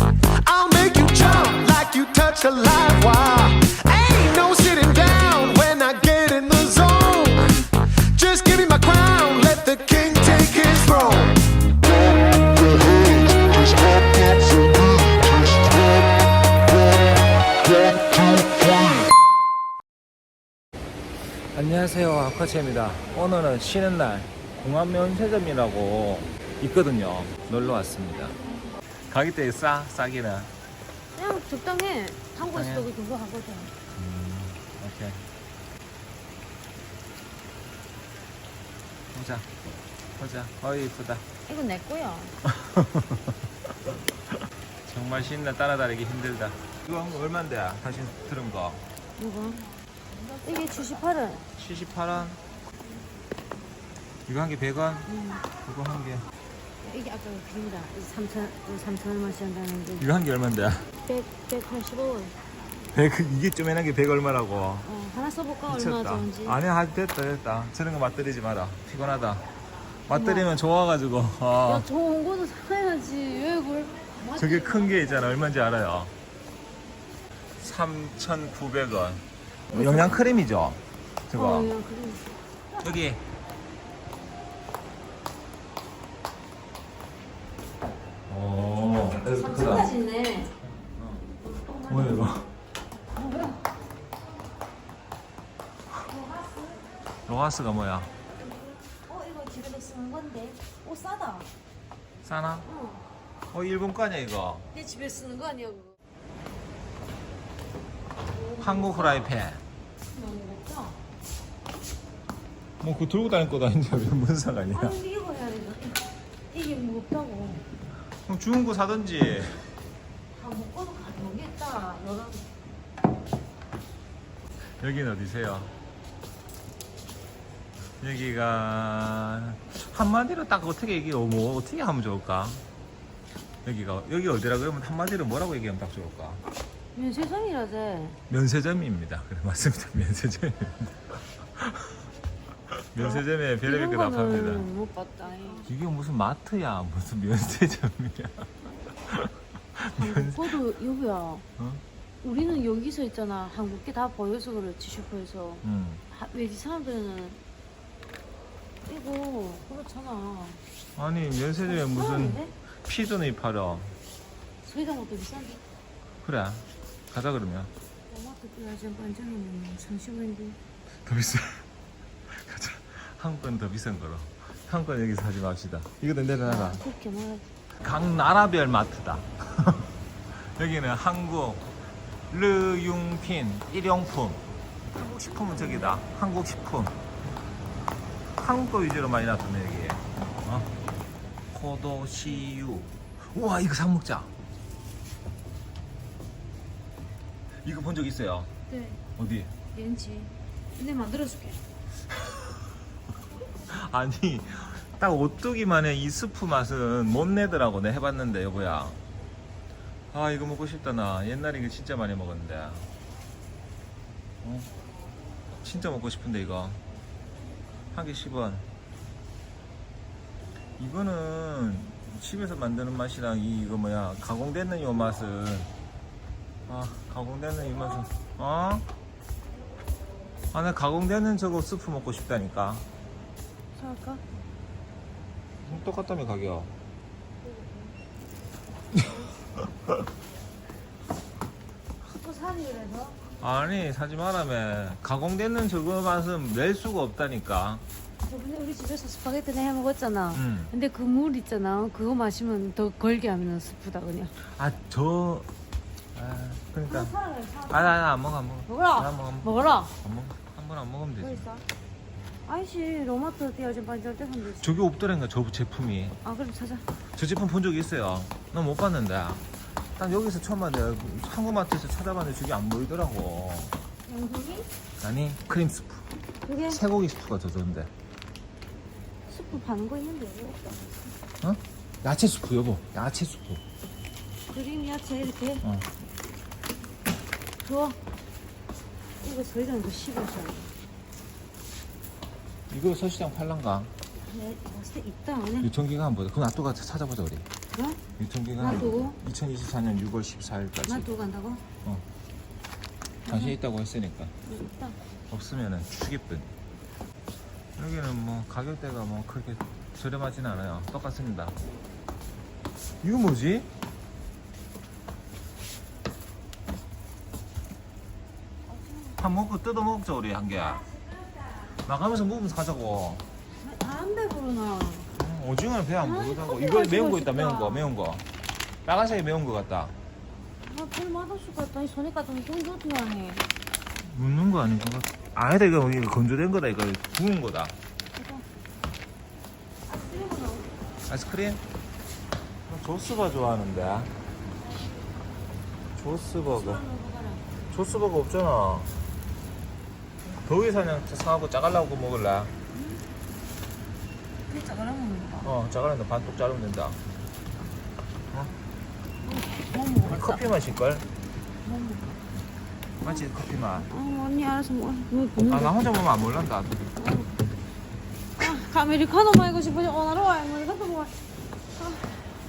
I'll make you jump like you touch a live wire. Ain't no sitting down when I get in the zone. Just give me my crown, let the king take his throne. 안녕하세요 아카체입니다 오늘은 쉬는 날 공항 면세점이라고 있거든요 놀러 왔습니다 가격대가 싸 싸기는 그냥 적당해. 한국에서도 적당해. 그거 하거든. 오케이 보자 보자 어이 이쁘다 이거 내 거야. 정말 날 따라다니기 힘들다 이거 한거 얼만데 당신 들은 거 이거. 이게 78원. 78원 이거 한 개 100원 음. 이거 한 개 이게 아까 그림이다. 3천, 3천 원만씩 한다는 게. 이거 한 개 얼만데 100, 185원. 100 이게 쪼매난 게100 얼마라고 어, 하나 써볼까? 얼마 미쳤다. 좋은지. 아니야, 아, 됐다, 됐다. 저런 거 맞들이지 마라. 피곤하다. 맞들이면 좋아가지고. 야, 아, 좋은 거도 사야지. 왜 그걸. 저게 큰 게 있잖아. 얼마인지 알아요? 3,900원. 영양 크림이죠? 저거. 어, 그냥 그림. 여기. 오, 크다. 있네. 뭐야, 이거? 로하스가 뭐야? 어, 이거 집에서 쓰는 건데. 오, 싸다. 싸나? 어. 어, 일본 거냐, 이거? 내 집에 쓰는 거 아니야, 그거. 한국 프라이팬. 너무 무겁다. 뭐, 그 들고 다닐 아닌데, 왜 무슨 상관이야? 아니, 이거 해야 돼. 이게 무겁다고. 그럼 좋은 거 사든지. 아, 먹고도 가져오겠다. 여러 여기는 어디세요? 여기가 한마디로 딱 어떻게 얘기 뭐 어떻게 하면 좋을까? 여기가 여기 어디라 그러면 한마디로 뭐라고 얘기하면 딱 좋을까? 면세점이라제. 면세점입니다. 그래 맞습니다. 면세점입니다. 면세점에 별의별 거다 팝니다. 못 봤다. 이게 무슨 마트야? 무슨 면세점이야? 한국도 여기야. 어? 우리는 여기서 있잖아. 한국게 다 보여서 그렇지 슈퍼에서. 응. 하- 외지 사람들은 이거 그렇잖아. 아니 면세점에 무슨 사람인데? 피존이 팔어. 소리가 것도 비싼데. 그래. 가자 그러면. 토마토 뼈야지 반찬이면 30원인데. 더 비싸. 한국 건더 비싼 거로. 한국 건 여기서 사지 맙시다. 이거도 내려놔라. 그렇게 말하지. 각 나라별 마트다. 여기는 한국 르융핀 일용품. 한국 식품은 저기다. 한국 식품. 한국 거 위주로 많이 놔두네 여기. 어? 포도씨유. 우와 이거 사 먹자. 이거 본 적 있어요? 네. 어디? 왠지. 근데 만들어줄게. 아니 딱 오뚜기만의 이 스프 맛은 못 내더라고 내 해봤는데 여보야. 아 이거 먹고 싶다 나. 옛날에 이거 진짜 많이 먹었는데. 어? 진짜 먹고 싶은데 이거. 한 개 10원. 이거는 집에서 만드는 맛이랑 이 이거 뭐야 가공되는 이 맛은. 아 가공되는 이 맛은. 어? 아나 가공되는 저거 스프 먹고 싶다니까 살까? 똑같다며 가격 또 사니 그래서? 아니 사지 말라며 가공되는 저거 맛은 낼 수가 없다니까 저번에 우리 집에서 스파게티 해 먹었잖아. 음. 근데 그 물 있잖아. 그거 마시면 더 걸게 하면 스프다 그냥. 아저 아, 그러니까 사. 아니 아니 안 먹어 안 먹어 먹어라. 안 먹어 안 먹어 먹어라. 안 먹어 한 번 안 먹으면 뭐 되지 있어? 아이씨 띄어진 반절 때 손도 있어. 저게 없더라니까 저 제품이 아 그럼 찾아. 저 제품 본 적 있어요 난못 봤는데 딱 여기서 처음 봤는데 한국마트에서 찾아봤는데 저게 안 보이더라고 양고기? 아니 크림 스프 그게 쇠고기 스프가 더 좋은데 스프 파는 거 있는데 여기 없다. 어? 야채 스프 여보 야채 스프 그림 야채 이렇게 어. 줘. 이거 저희가 이거 10원 짜 이거 서시장 팔란가? 네, 벌써 있다. 유통기간 한번 보자. 그 놔두고 찾아보자 우리. 그래? 유통기간 놔두고? 2024년 6월 14일까지. 놔두고 간다고? 당신 있다고 했으니까. 있다. 없으면은 주기뿐. 여기는 뭐 가격대가 뭐 그렇게 저렴하진 않아요. 똑같습니다. 이거 뭐지? 한 먹고 뜯어 먹자 우리 한 개. 나가면서 먹으면서 가자고. 안 배부르나? 음, 오징어는 배 안 아이, 부르다고. 커피 이거 마시고 매운 거 있다. 매운 거 매운 거. 빨간색이 매운 거 같다. 아, 별 맛없을 것 같다. 이돈 좋지 않니? 묻는 거 아닌가? 아니다 이거 이거 건조된 거다 이거 구운 거다. 아이스크림? 조스바 좋아하는데. 조스버거. 조스버거 없잖아. 더위 사냥 사하고 짜갈라고 먹을래? 그게 작아라 먹는 거. 어, 짜갈란다 반뚝 자르면 된다. 뭐 먹었어? 커피 마실 걸? 뭐 먹어? 맞지 커피 맛. 어, 언니 알아서 먹어. 뭐 붓는 아, 나 거? 혼자 먹으면 안 몰란다. 아, 아메리카노 마시고 싶어서 오나로 와. 아메리카노 먹어.